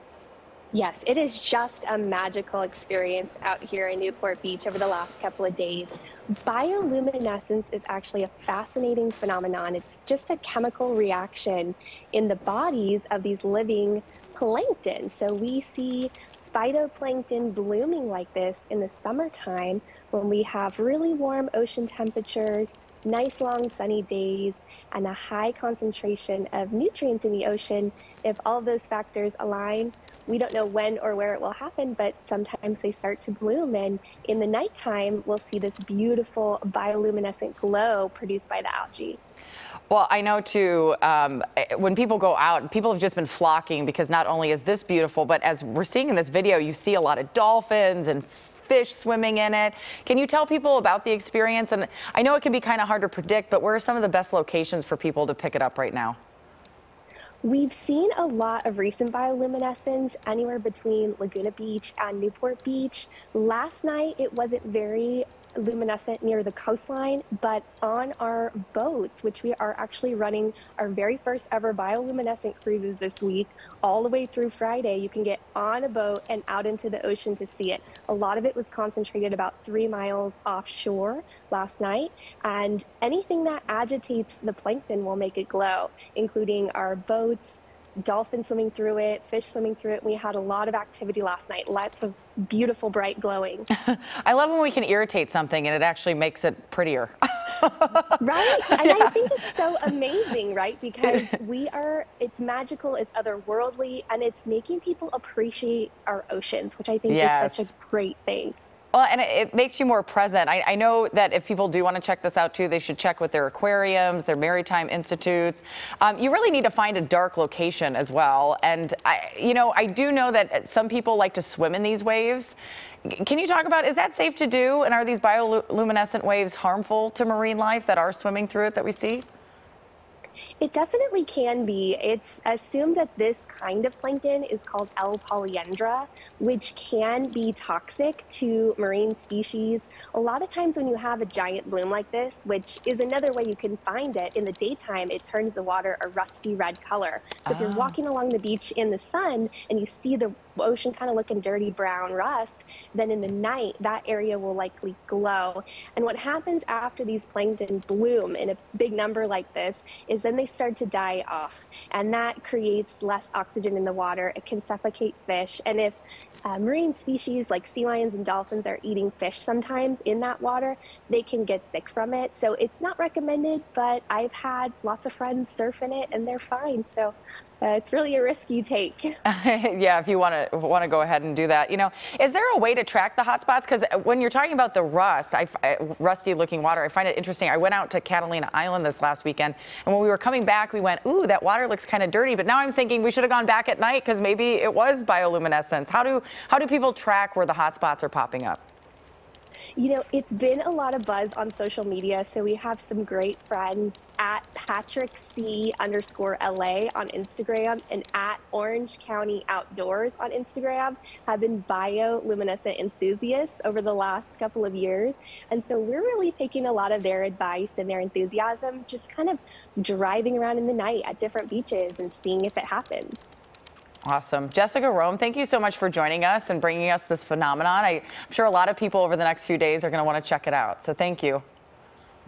Yes, it is just a magical experience out here in Newport Beach over the last couple of days. Bioluminescence is actually a fascinating phenomenon. It's just a chemical reaction in the bodies of these living plankton. So we see phytoplankton blooming like this in the summertime when we have really warm ocean temperatures, nice long sunny days, and a high concentration of nutrients in the ocean. If all those factors align, we don't know when or where it will happen, but sometimes they start to bloom. And in the nighttime, we'll see this beautiful bioluminescent glow produced by the algae. Well, I know too, um, when people go out, people have just been flocking because not only is this beautiful, but as we're seeing in this video, you see a lot of dolphins and fish swimming in it. Can you tell people about the experience? And I know it can be kind of hard to predict, but where are some of the best locations for people to pick it up right now? We've seen a lot of recent bioluminescence anywhere between Laguna Beach and Newport Beach. Last night, it wasn't very luminescent near the coastline, but on our boats, which we are actually running our very first ever bioluminescent cruises this week, all the way through Friday, you can get on a boat and out into the ocean to see it. A lot of it was concentrated about three miles offshore last night, and anything that agitates the plankton will make it glow, including our boats, dolphins swimming through it, fish swimming through it. We had a lot of activity last night, lots of beautiful, bright glowing. I love when we can irritate something and it actually makes it prettier. right? And yeah. I think it's so amazing, right? Because we are, it's magical, it's otherworldly, and it's making people appreciate our oceans, which I think yes. is such a great thing. Well, and it, makes you more present. I, I, know that if people do want to check this out too, they should check with their aquariums, their maritime institutes. Um, you really need to find a dark location as well. And I, you know, I do know that some people like to swim in these waves. Can you talk about, is that safe to do? And are these bioluminescent waves harmful to marine life that are swimming through it that we see? It definitely can be. It's assumed that this kind of plankton is called L. polyedra, which can be toxic to marine species. A lot of times when you have a giant bloom like this, which is another way you can find it, in the daytime it turns the water a rusty red color. So if you're ah. walking along the beach in the sun and you see the ocean kind of looking dirty brown rust, then in the night that area will likely glow. And what happens after these plankton bloom in a big number like this is then they start to die off. And that creates less oxygen in the water. It can suffocate fish. And if uh, marine species like sea lions and dolphins are eating fish sometimes in that water, they can get sick from it. So it's not recommended, but I've had lots of friends surf in it and they're fine. So uh, it's really a risk you take. yeah, if you want to want to go ahead and do that. You know, is there a way to track the hot spots? Because uh, when you're talking about the rust, I, rusty looking water, I find it interesting. I went out to Catalina Island this last weekend, and when we were coming back, we went, ooh, that water looks kind of dirty. But now I'm thinking we should have gone back at night because maybe it was bioluminescence. How do how do people track where the hot spots are popping up? You know, it's been a lot of buzz on social media. So we have some great friends at Patrick C underscore LA on Instagram and at Orange County Outdoors on Instagram have been bioluminescent enthusiasts over the last couple of years. And so we're really taking a lot of their advice and their enthusiasm, just kind of driving around in the night at different beaches and seeing if it happens. Awesome. Jessica Roame, thank you so much for joining us and bringing us this phenomenon. I, am sure a lot of people over the next few days are going to want to check it out. So thank you.